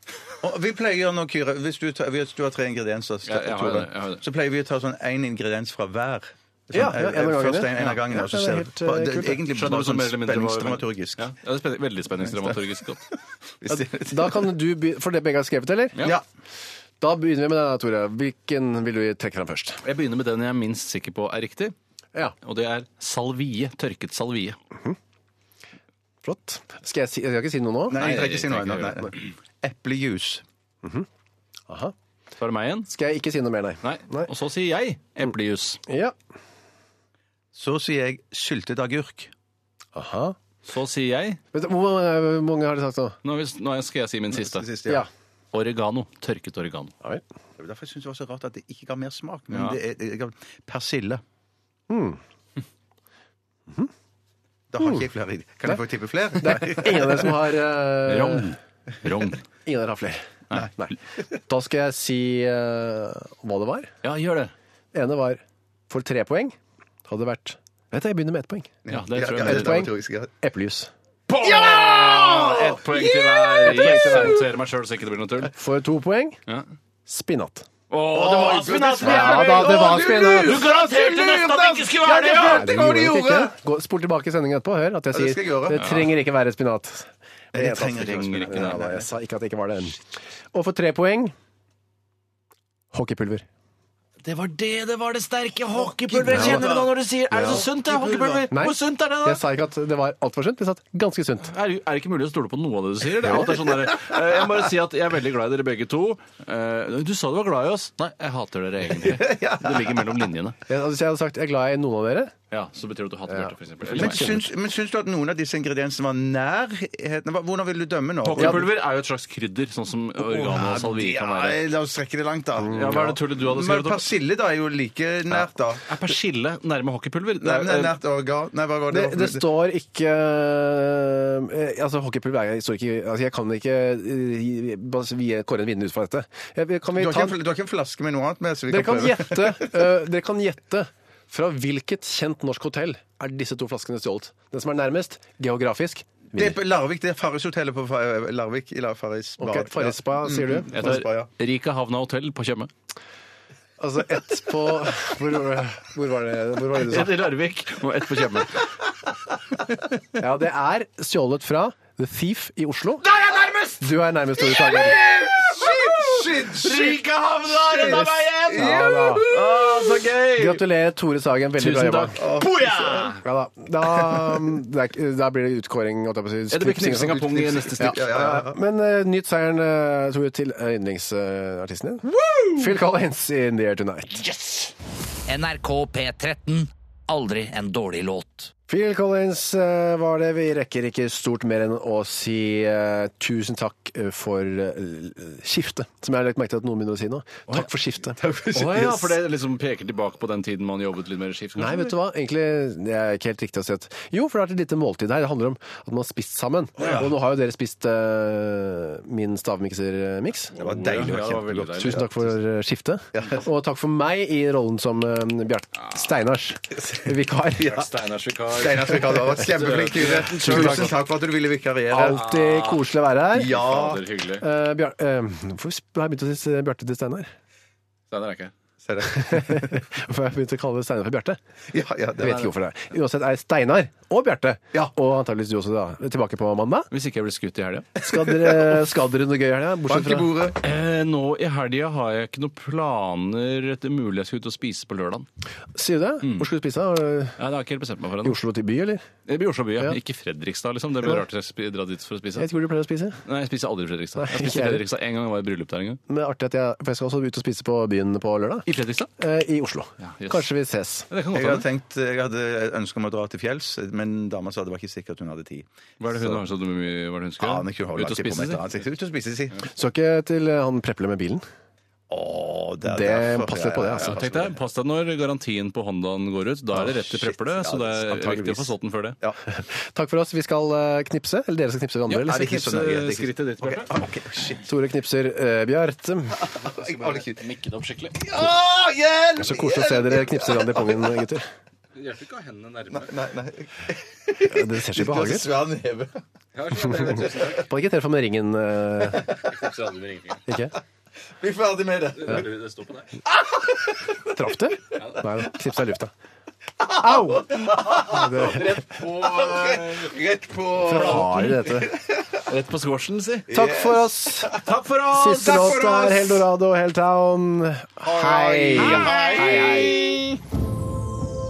Og vi pleier nå, Kyrre, hvis du, tar, hvis du har tre ingredienser, Ja, jeg har Tore, det, jeg har det. så pleier vi å ta sånn én ingrediens fra hver. Sånn, Ja, ja, en av eh, gangen, Først ja. en, en av gangen, Ja, og så det er ser helt, vi. eh, Det kult, er ja. egentlig Skjønner bare du som sånn mer eller mindre var- spenningsdramaturgisk. Ja, det er spen- veldig spenningsdramaturgisk godt. Hvis det- Da kan du be For det begge har skrevet, eller? Ja. Ja. Da begynner vi med denne, Tore. Hvilken vil du trekke fram først? Jeg begynner med den jeg er minst sikker på er riktig, Ja, og det er salvie. Tørket salvie. flott. Skal jeg, si, jeg skal ikke si noe nå? Nei, jeg Nei, trenger ikke si noe. jeg Nei, trenger nei, nei. Eplejus. Aha. Så er det meg igjen. Skal jeg ikke si noe mer, nei? Nei. Og så sier jeg eplejus. Ja. Så sier jeg syltet agurk. Aha. Så sier jeg Vet du, hvor mange- hvor mange har de sagt nå? Nå, hvis, nå skal jeg si min siste. Sist, Ja. Oregano. Tørket oregano. Oi. Det var Derfor syns jeg det var så rart at det ikke ga mer smak. Men Ja. det er, jeg har persille. Mhm. Da har ikke jeg flere. Kan jeg få tippe flere? Ingen av dere som har eh, Rogn. Rogn. Ingen av dere har flere? Nei. Da skal jeg si eh, hva det var. Ja, gjør det. Det ene var for tre poeng. Hadde det vært Vet du, jeg begynner med ett poeng. Ja, det tror Ja, ja, jeg er det et poeng. dramaturgisk, ja. Eplejus. Ett poeng til hver. Yes! Jeg noterer meg sjøl så ikke det blir noe tull. For to poeng Ja. spinat. Å, det var spinat! Ja da, det var spinat! Du garanterte nesten at det ikke skulle være det! ja! Nei, det gjorde det ikke. Gå, spol tilbake i sendingen etterpå og hør at Ja, det jeg skal jeg sier gjøre. det trenger ikke være spinat. Det trenger jeg ikke være spinat. Ja, da, jeg sa ikke at det ikke var det. Og for tre poeng hockeypulver. Det var det, det var det sterke hockeypulveret. Kjenner du nå når du sier Er det så sunt, det er hockeypulver? Nei, Hvor sunt er det, da? jeg sa ikke at det var altfor sunt. Jeg sa at ganske sunt. er, er det ikke mulig å stole på noe av det du sier? Det er alt er sånn der, eh, jeg må bare si at jeg er veldig glad i dere begge to. Eh, Du sa du var glad i oss. Nei, jeg hater dere egentlig. Det ligger mellom linjene. Jeg, altså, hvis jeg hadde sagt jeg er glad i noen av dere, Ja, så betyr det at du hater Bjarte, for eksempel. Eller Men meg. syns, men syns du at noen av disse ingrediensene var nærheten? Hva- Hvordan vil du dømme nå? Hockeypulver er jo et slags krydder, sånn som oregano og salvie kan være. Ja, la oss strekke det langt, da. Ja, hva er det tullet du hadde Men skrevet opp? persille da er jo like nært, da. Er persille nærme Nei, hockeypulver? Det nei, er- nært organ... Nei, hva var det? Det, det står ikke eh, Altså, hockeypulver er- står ikke altså, Jeg kan ikke eh, bas- vie- kåre en vinner ut fra dette. Jeg- Kan vi du, har ta ikke, en- du har ikke en flaske med noe annet med? Så vi Dere kan prøve. gjette eh, Dere kan gjette fra hvilket kjent norsk hotell er disse to flaskene stjålet. Den som er nærmest geografisk, Det er vinner. på Larvik, det er Farrishotellet på Fa- eh, Larvik. I La- Farris Ok, Bar. Farris Spa, sier du? Mm, mm, Jeg Farris Bar, ja. tar Rika Havna Hotell på Tjøme. Altså ett på hvor, hvor, var det, hvor var det du sa? Et i Larvik og ett på Tjøme. Ja, det er stjålet fra The Thief i Oslo. Der er nærmest! Du er nærmest, Tore Sagen. Ja, da. Ah, Så gøy! Gratulerer, Tore Sagen. Veldig bra Tusen jobba. takk. Boja! Ja, da. Da, um, det er, ikke- da blir det utkåring. holdt jeg på å si. Ja, det blir knipsing av pung i neste stikk. Ja, ja, ja. Men eh, nyt seieren, eh, Tore, til yndlingsartisten din. Phil Collins in The Air Tonight. NRK P13. Aldri en dårlig låt. Phil Collins eh, var det. Vi rekker ikke stort mer enn å si eh, tusen takk eh, for eh, skiftet, som jeg har lagt merke til at noen begynner å si nå. Takk for skiftet. Å ja, for det liksom peker tilbake på den tiden man jobbet litt mer skift? kanskje? Nei, vet du hva? Egentlig det er ikke helt riktig å si at Jo, for det er et lite måltid her. Det handler om at man har spist sammen. Og nå har jo dere spist eh, min stavmiksermiks. Det var deilig. Ja, det var å veldig kjempe. deilig. Tusen takk for eh, skiftet. Og takk for meg i rollen som eh, Bjarte Steinars vikar. Steinars vikar. Steinar Trykkan, du har vært kjempeflink. Yngve. Tusen takk for at du ville vikariere. Alltid koselig å være her. Ja. Fader, hyggelig. Eh, Bjar eh, hvorfor sp- har jeg begynt å si eh, Bjarte til Steinar? Steinar er ikke her. Ser du? Hvorfor har jeg begynt å kalle Steinar for Bjarte? Ja, ja, det Jeg vet ikke hvorfor det er. Uansett er Steinar og Bjarte, Ja. og antakeligvis du også, da, tilbake på mandag. Hvis ikke jeg blir skutt i helga. Skal dere, skal dere noe gøy i helga? Bortsett Bank i fra bordet. Eh, nå i helga har jeg ikke noen planer etter mulig jeg skal ut og spise på lørdag. Sier du det? Hvor skal du spise? da? Ja, det har jeg ikke helt bestemt meg for I ennå. Oslo til by, eller? Det blir Oslo by, ja. Ja. Ikke Fredrikstad, liksom. Det blir rart å sp- dra dit for å Jeg spise. vet ikke hvor du pleier å spise. Nei, jeg spiser aldri i Fredrikstad. Nei, Jeg ikke spiste i jeg. Fredrikstad en gang, jeg var i bryllup der en gang. Men det er artig at jeg, for jeg skal også ut og spise på byen på lørdag. I Fredrikstad? Eh, I Oslo. Ja, yes. Kanskje vi ses. Ja, det kan Jeg godt hadde, hende. tenkt, jeg hadde et ønske om å dra til fjells, men dama sa det var ikke sikkert hun hadde tid. Hva er det hun har så mye Hva er det hun skal Aner ikke, hun har Ut og lagt seg på spise, liksom? med et si? annet. Ut og spise, si. Så ikke til eh, han preple med bilen. Åh, er Det derfor. passer litt på Ja, det, ja, altså. Ja, ja, tenk deg, pass deg når garantien på Hondaen går ut. Da er det rett til shit. preple, så Ja, det er antageligvis. viktig å få solgt den før det. Takk for oss. Vi skal eh, knipse. Eller dere skal knipse hverandre. Er eller? det ikke så nøye? Er det ikke- Skrittet ditt, Bjarte. Ok, ok, shit. altså. Tore knipser eh, Bjarte. Jeg var litt cute. Mikket opp skikkelig. Åh, hjelp! Så koselig å se dere knipse hverandre i pungen, gutter. Det hjelper ikke å ha hendene nærme. Nei, nei. Eh, Dere ser så Du har behagelige ut. svær neve. Kan ikke treffe med ringen, eh, Det ikke? Vi er ferdig med det. står på deg. Traff du? Nei, knipsa i lufta. Au! Det er eh, Rett på harde, dette. Rett på squashen, si. Takk for oss. Takk for oss! Siste låt er Heldorado, Helltown. Hei! Hei, hei.